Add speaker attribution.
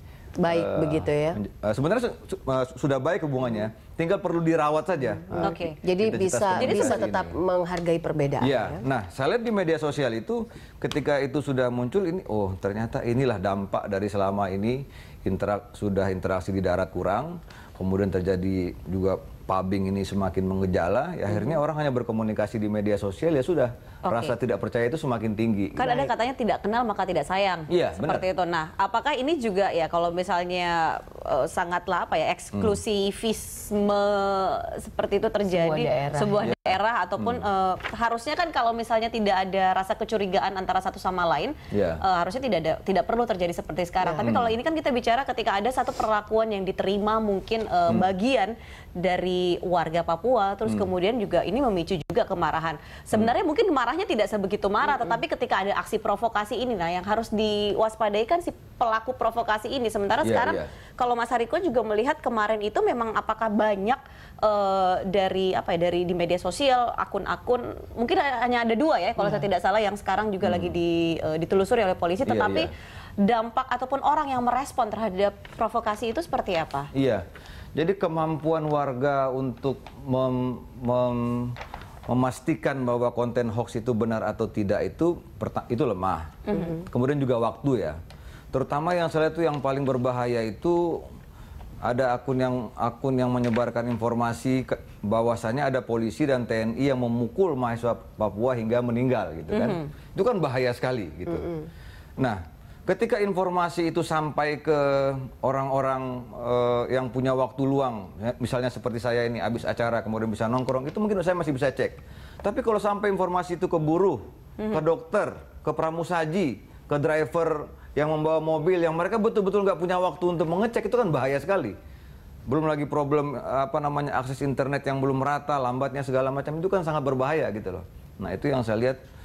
Speaker 1: Baik
Speaker 2: eh,
Speaker 1: begitu ya.
Speaker 2: eh, sebenarnya su- su- eh, sudah baik hubungannya, tinggal perlu dirawat saja. Eh,
Speaker 3: Oke.
Speaker 1: Jadi
Speaker 2: identitas
Speaker 1: bisa
Speaker 2: komunitas
Speaker 1: bisa
Speaker 2: ini.
Speaker 1: tetap menghargai perbedaan.
Speaker 2: Iya.
Speaker 1: ya.
Speaker 2: Nah, saya lihat di media sosial itu ketika itu sudah muncul ini oh ternyata inilah dampak dari selama ini interak sudah interaksi di darat kurang, kemudian terjadi juga pubbing ini semakin mengejala, ya akhirnya orang hanya berkomunikasi di media sosial ya sudah
Speaker 3: Oke.
Speaker 2: rasa tidak percaya itu semakin tinggi.
Speaker 3: Kan ada katanya tidak kenal maka tidak sayang.
Speaker 2: Iya,
Speaker 3: Seperti itu. Nah, apakah ini juga ya kalau misalnya eh, sangatlah apa ya eksklusivisme seperti itu terjadi
Speaker 1: Sebuah daerah.
Speaker 3: sebuah
Speaker 2: Iya.
Speaker 3: daerah ataupun
Speaker 2: Hmm.
Speaker 3: eh, harusnya kan kalau misalnya tidak ada rasa kecurigaan antara satu sama lain,
Speaker 2: Iya.
Speaker 3: eh, harusnya tidak ada tidak perlu terjadi seperti sekarang. Tapi kalau ini kan kita bicara ketika ada satu perlakuan yang diterima mungkin eh,
Speaker 2: Hmm.
Speaker 3: bagian dari warga Papua, terus kemudian juga ini memicu juga kemarahan. Sebenarnya
Speaker 2: Hmm.
Speaker 3: mungkin marahnya tidak sebegitu marah, tetapi ketika ada aksi provokasi ini, nah yang harus diwaspadai kan si pelaku provokasi ini. Sementara
Speaker 2: Iya,
Speaker 3: sekarang
Speaker 2: iya.
Speaker 3: kalau Mas Hariko juga melihat kemarin itu memang apakah banyak eh, dari apa ya dari di media sosial akun-akun mungkin hanya ada dua ya kalau saya tidak salah yang sekarang juga lagi di, eh, ditelusuri oleh polisi,
Speaker 2: Hmm. Iya,
Speaker 3: tetapi
Speaker 2: iya.
Speaker 3: dampak ataupun orang yang merespon terhadap provokasi itu seperti apa?
Speaker 2: Iya. Jadi kemampuan warga untuk mem- mem- memastikan bahwa konten hoax itu benar atau tidak itu itu lemah. Kemudian juga waktu ya. Terutama yang saya lihat itu yang paling berbahaya itu ada akun yang akun yang menyebarkan informasi ke- bahwasannya ada polisi dan TNI yang memukul mahasiswa Papua hingga meninggal gitu kan. Itu kan bahaya sekali gitu. Nah, ketika informasi itu sampai ke orang-orang eh, yang punya waktu luang, ya, misalnya seperti saya ini habis acara kemudian bisa nongkrong, itu mungkin saya masih bisa cek. Tapi kalau sampai informasi itu ke buruh, ke dokter, ke pramusaji, ke driver yang membawa mobil, yang mereka betul-betul nggak punya waktu untuk mengecek, itu kan bahaya sekali. Belum lagi problem apa namanya akses internet yang belum merata, lambatnya segala macam itu kan sangat berbahaya gitu loh. Nah itu yang saya lihat